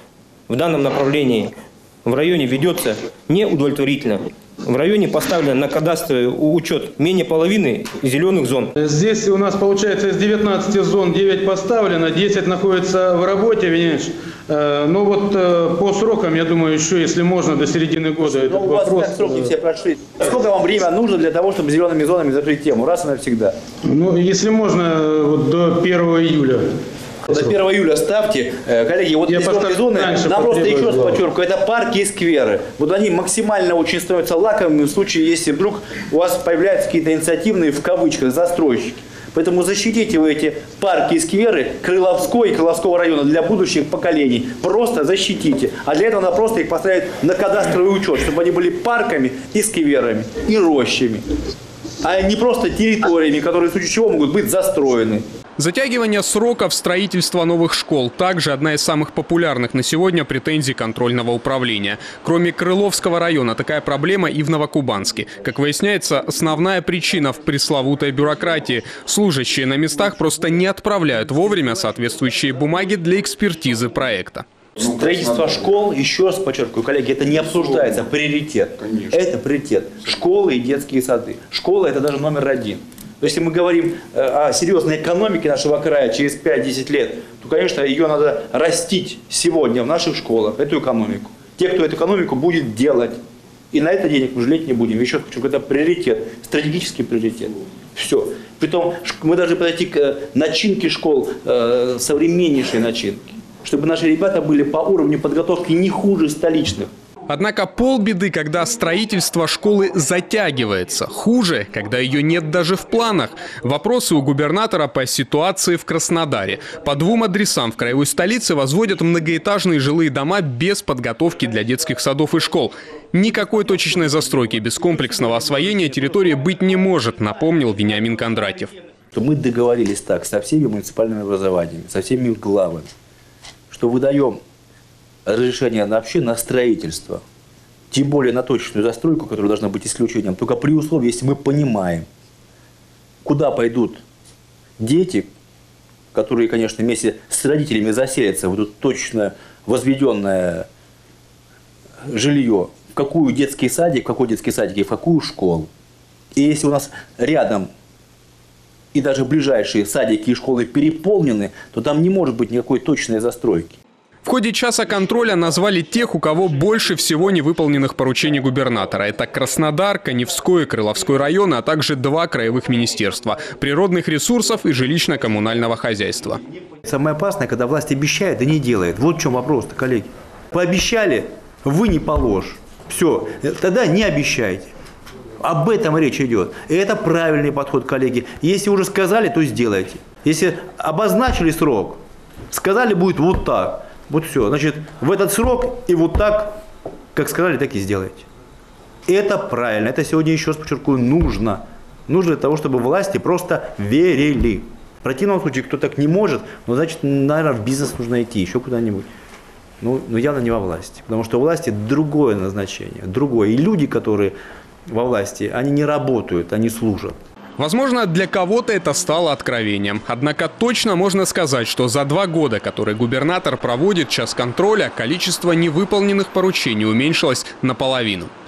в данном направлении в районе ведется неудовлетворительно. В районе поставлено на кадастровый учет менее половины зеленых зон. Здесь у нас получается из 19 зон 9 поставлено, 10 находится в работе, Венеш. Ну вот э, по срокам, я думаю, еще если можно до середины года этот Ну, у вас вопрос. так сроки все прошли. Сколько вам время нужно для того, чтобы зелеными зонами закрыть тему? Раз и навсегда. Ну, если можно, э, вот до 1 июля. До 1 июля ставьте. Э, Коллеги, вот Я зеленые зоны, нам просто еще раз подчеркиваю, это парки и скверы. Вот они максимально очень становятся лакомыми в случае, если вдруг у вас появляются какие-то инициативные, в кавычках, застройщики. Поэтому защитите вы эти парки и скверы Крыловской и Крыловского района для будущих поколений. Просто защитите. А для этого надо просто их поставить на кадастровый учет, чтобы они были парками и скверами, и рощами. А не просто территориями, которые в случае чего могут быть застроены. Затягивание сроков строительства новых школ – также одна из самых популярных на сегодня претензий контрольного управления. Кроме Крыловского района, такая проблема и в Новокубанске. Как выясняется, основная причина в пресловутой бюрократии. Служащие на местах просто не отправляют вовремя соответствующие бумаги для экспертизы проекта. Строительство школ, еще раз подчеркиваю, коллеги, это не обсуждается, приоритет. Это приоритет. Школы и детские сады. Школа это даже номер один. То есть, если мы говорим э, о серьезной экономике нашего края через 5-10 лет, то, конечно, ее надо растить сегодня в наших школах, эту экономику. Те, кто эту экономику будет делать. И на это денег мы жалеть не будем. Еще подчеркиваю, это приоритет, стратегический приоритет. Все. Притом мы должны подойти к э, начинке школ, э, современнейшей начинки. Чтобы наши ребята были по уровню подготовки не хуже столичных. Однако полбеды, когда строительство школы затягивается. Хуже, когда ее нет даже в планах. Вопросы у губернатора по ситуации в Краснодаре. По двум адресам в краевой столице возводят многоэтажные жилые дома без подготовки для детских садов и школ. Никакой точечной застройки без комплексного освоения территории быть не может, напомнил Вениамин Кондратьев. мы договорились так со всеми муниципальными образованиями, со всеми главами, что выдаем разрешение на вообще на строительство, тем более на точечную застройку, которая должна быть исключением, только при условии, если мы понимаем, куда пойдут дети, которые, конечно, вместе с родителями заселятся в это точечно возведенное жилье, в какую детский садик, в какой детский садик и в какую школу. И если у нас рядом и даже ближайшие садики и школы переполнены, то там не может быть никакой точной застройки. В ходе часа контроля назвали тех, у кого больше всего невыполненных поручений губернатора. Это Краснодар, Коневской и Крыловской районы, а также два краевых министерства – природных ресурсов и жилищно-коммунального хозяйства. Самое опасное, когда власть обещает и не делает. Вот в чем вопрос-то, коллеги. Пообещали, вы не положь. Все, тогда не обещайте. Об этом речь идет. И это правильный подход, коллеги. Если уже сказали, то сделайте. Если обозначили срок, сказали будет вот так. Вот все. Значит, в этот срок и вот так, как сказали, так и сделайте. Это правильно. Это сегодня, еще раз подчеркую, нужно. Нужно для того, чтобы власти просто верили. В противном случае, кто так не может, ну, значит, наверное, в бизнес нужно идти, еще куда-нибудь. Ну, ну, явно не во власти. Потому что у власти другое назначение, другое. И люди, которые во власти, они не работают, они служат. Возможно, для кого-то это стало откровением. Однако точно можно сказать, что за два года, которые губернатор проводит час контроля, количество невыполненных поручений уменьшилось наполовину.